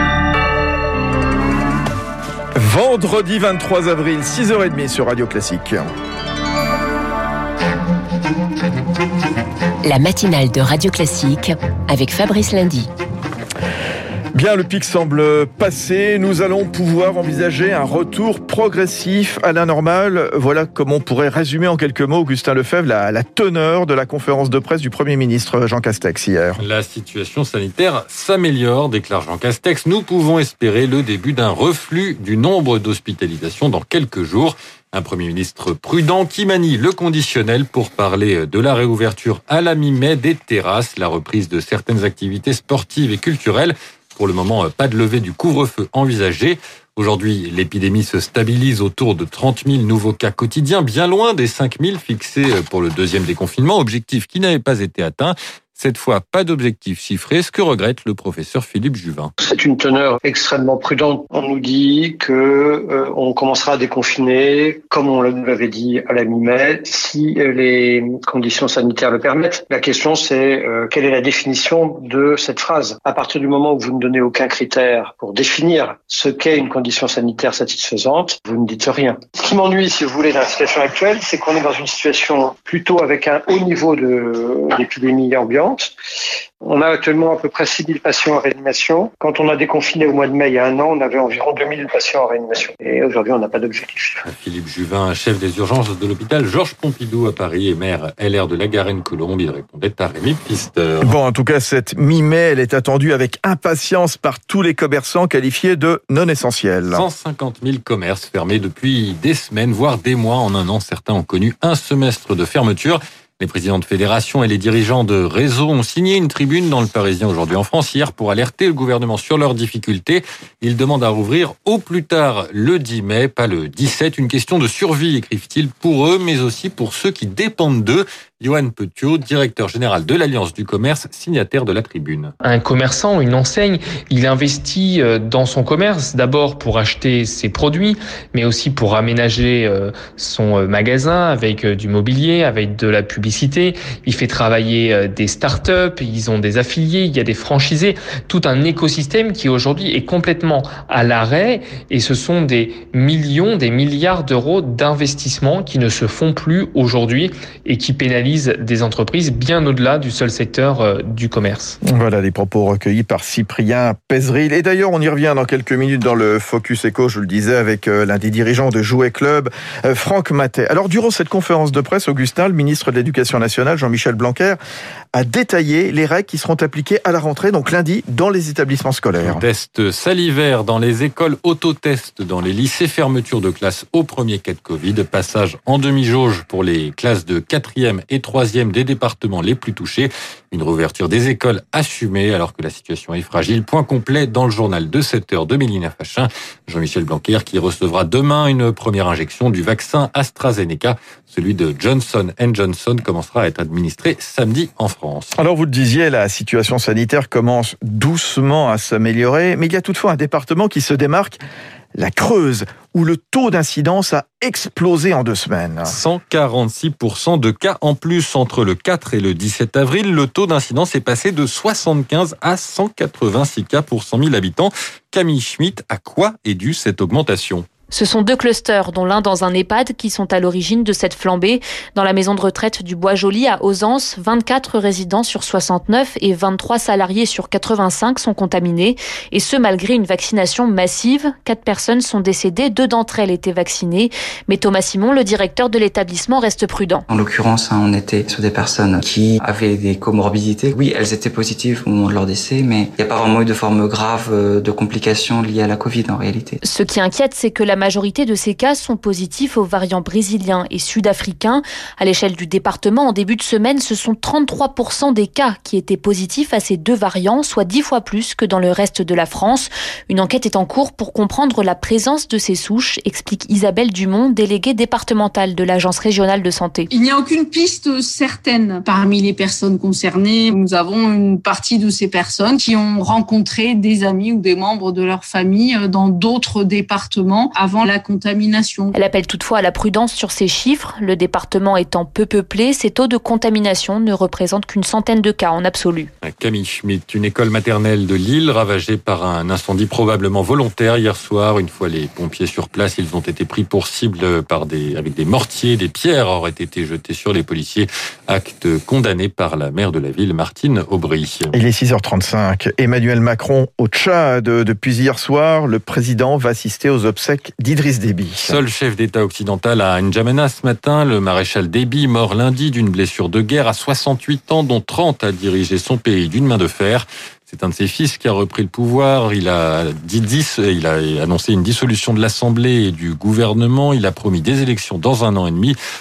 Vendredi 23 avril, 6h30 sur Radio Classique. La matinale de Radio Classique avec Fabrice Lundy. Bien, le pic semble passé. Nous allons pouvoir envisager un retour progressif à la normale. Voilà comment on pourrait résumer en quelques mots, Augustin Lefebvre, la teneur de la conférence de presse du Premier ministre Jean Castex hier. La situation sanitaire s'améliore, déclare Jean Castex. Nous pouvons espérer le début d'un reflux du nombre d'hospitalisations dans quelques jours. Un Premier ministre prudent qui manie le conditionnel pour parler de la réouverture à la mi-mai des terrasses, la reprise de certaines activités sportives et culturelles pour le moment, pas de levée du couvre-feu envisagé. Aujourd'hui, l'épidémie se stabilise autour de 30 000 nouveaux cas quotidiens, bien loin des 5 000 fixés pour le deuxième déconfinement, objectif qui n'avait pas été atteint. Cette fois, pas d'objectif chiffré, ce que regrette le professeur Philippe Juvin. C'est une teneur extrêmement prudente. On nous dit que euh, on commencera à déconfiner, comme on l'avait dit à la mi-mai, si les conditions sanitaires le permettent. La question, c'est euh, quelle est la définition de cette phrase? À partir du moment où vous ne donnez aucun critère pour définir ce qu'est une condition sanitaire satisfaisante, vous ne dites rien. Ce qui m'ennuie, si vous voulez, dans la situation actuelle, c'est qu'on est dans une situation plutôt avec un haut niveau d'épidémie ambiante on a actuellement à peu près 6000 patients en réanimation. Quand on a déconfiné au mois de mai il y a un an, on avait environ 2000 patients en réanimation. Et aujourd'hui, on n'a pas d'objectif. Philippe Juvin, chef des urgences de l'hôpital Georges Pompidou à Paris et maire LR de la Garenne-Colombe, il répondait à Rémi Pister. Bon, en tout cas, cette mi-mai, elle est attendue avec impatience par tous les commerçants qualifiés de non essentiels. 150 000 commerces fermés depuis des semaines, voire des mois. En un an, certains ont connu un semestre de fermeture. Les présidents de fédération et les dirigeants de réseaux ont signé une tribune dans le Parisien aujourd'hui en France hier pour alerter le gouvernement sur leurs difficultés. Ils demandent à rouvrir au plus tard le 10 mai, pas le 17. Une question de survie, écrivent-ils, pour eux, mais aussi pour ceux qui dépendent d'eux. Johan Petiot, directeur général de l'Alliance du commerce, signataire de la tribune. Un commerçant, une enseigne, il investit euh, dans son commerce d'abord pour acheter ses produits, mais aussi pour aménager euh, son euh, magasin avec du mobilier, avec de la publicité. Il fait travailler des startups, ils ont des affiliés, il y a des franchisés, tout un écosystème qui aujourd'hui est complètement à l'arrêt et ce sont des millions, des milliards d'euros d'investissements qui ne se font plus aujourd'hui et qui pénalisent des entreprises bien au-delà du seul secteur euh, du commerce. Voilà les propos recueillis par Cyprien Pézeril. Et d'ailleurs, on y revient dans quelques minutes dans le Focus Echo, je le disais, avec euh, l'un des dirigeants de Jouet Club, euh, Franck Matet. Alors, durant cette conférence de presse, Augustin, le ministre de l'Éducation nationale, Jean-Michel Blanquer, a détaillé les règles qui seront appliquées à la rentrée, donc lundi, dans les établissements scolaires. Test salivaire dans les écoles, autotest dans les lycées, fermeture de classe au premier cas de Covid, passage en demi-jauge pour les classes de 4e et 3e des départements les plus touchés. Une réouverture des écoles assumée alors que la situation est fragile. Point complet dans le journal de 7 heures de Mélina Fachin. Jean-Michel Blanquer qui recevra demain une première injection du vaccin AstraZeneca. Celui de Johnson Johnson commencera à être administré samedi en France. Alors vous le disiez, la situation sanitaire commence doucement à s'améliorer, mais il y a toutefois un département qui se démarque, la Creuse, où le taux d'incidence a explosé en deux semaines. 146% de cas en plus entre le 4 et le 17 avril. Le taux d'incidence est passé de 75 à 186 cas pour 100 000 habitants. Camille Schmitt, à quoi est due cette augmentation? Ce sont deux clusters, dont l'un dans un EHPAD, qui sont à l'origine de cette flambée. Dans la maison de retraite du Bois-Joli à Ausence, 24 résidents sur 69 et 23 salariés sur 85 sont contaminés. Et ce, malgré une vaccination massive. Quatre personnes sont décédées, deux d'entre elles étaient vaccinées. Mais Thomas Simon, le directeur de l'établissement, reste prudent. En l'occurrence, hein, on était sur des personnes qui avaient des comorbidités. Oui, elles étaient positives au moment de leur décès, mais il n'y a pas vraiment eu de forme grave euh, de complications liées à la Covid en réalité. Ce qui inquiète, c'est que la majorité de ces cas sont positifs aux variants brésiliens et sud-africains. À l'échelle du département, en début de semaine, ce sont 33% des cas qui étaient positifs à ces deux variants, soit 10 fois plus que dans le reste de la France. Une enquête est en cours pour comprendre la présence de ces souches, explique Isabelle Dumont, déléguée départementale de l'Agence régionale de santé. Il n'y a aucune piste certaine parmi les personnes concernées. Nous avons une partie de ces personnes qui ont rencontré des amis ou des membres de leur famille dans d'autres départements avant la contamination. Elle appelle toutefois à la prudence sur ces chiffres. Le département étant peu peuplé, ces taux de contamination ne représentent qu'une centaine de cas en absolu. Camille Schmitt, une école maternelle de Lille ravagée par un incendie probablement volontaire hier soir. Une fois les pompiers sur place, ils ont été pris pour cible par des, avec des mortiers, des pierres auraient été jetées sur les policiers. Acte condamné par la maire de la ville, Martine Aubry. Il est 6h35. Emmanuel Macron au Tchad. Depuis hier soir, le président va assister aux obsèques d'Idriss Déby. Seul chef d'État occidental à N'Djamena ce matin, le maréchal Déby, mort lundi d'une blessure de guerre à 68 ans, dont 30 a dirigé son pays d'une main de fer. C'est un de ses fils qui a repris le pouvoir. Il a dit il a annoncé une dissolution de l'Assemblée et du gouvernement. Il a promis des élections dans un an et demi.